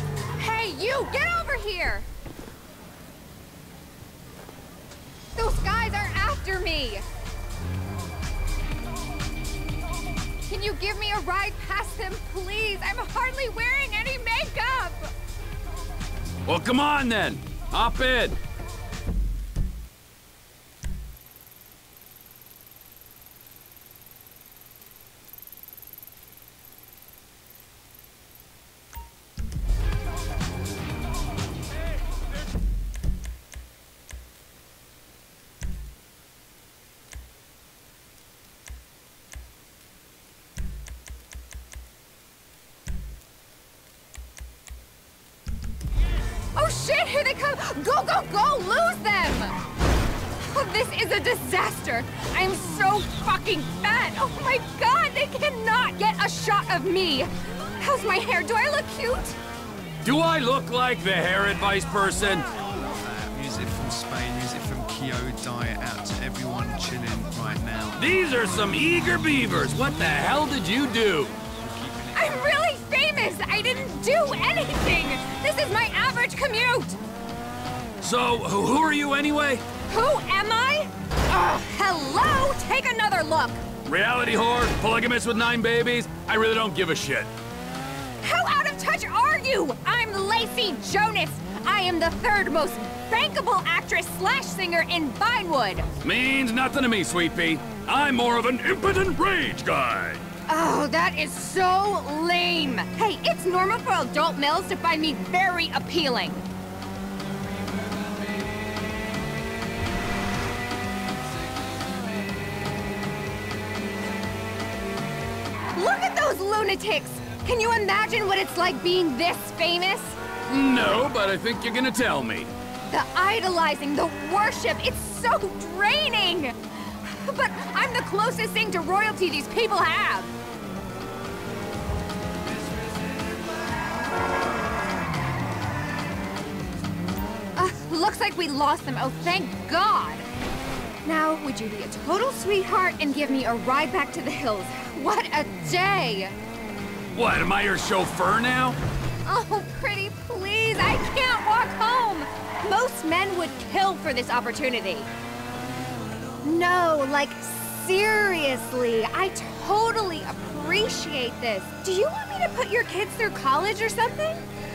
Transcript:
Hey, you! Get over here! Those guys are after me! Can you give me a ride past them, please? I'm hardly wearing any makeup! Well, come on then. Hop in. Go, go, go! Lose them! Oh, this is a disaster! I'm so fucking fat! Oh my god, they cannot get a shot of me! How's my hair? Do I look cute? Do I look like the hair advice person? Uh, music from Spain, music from Kyo Diet out to everyone chilling right now. These are some eager beavers. What the hell did you do? I'm really famous! I didn't do anything! This is my average commute! So, who are you anyway? Who am I? Ugh, hello? Take another look! Reality whore? Polygamous with nine babies? I really don't give a shit. How out of touch are you? I'm Lacey Jonas. I am the third most bankable actress slash singer in Vinewood. Means nothing to me, sweet pea. I'm more of an impotent rage guy. Oh, that is so lame. Hey, it's normal for adult males to find me very appealing. Those lunatics! Can you imagine what it's like being this famous? No, but I think you're gonna tell me. The idolizing, the worship, it's so draining! But I'm the closest thing to royalty these people have! Uh, looks like we lost them. Oh, thank God! Now, would you be a total sweetheart and give me a ride back to the hills? What a day! What, am I your chauffeur now? Oh, pretty please, I can't walk home! Most men would kill for this opportunity. No, like, seriously, I totally appreciate this. Do you want me to put your kids through college or something?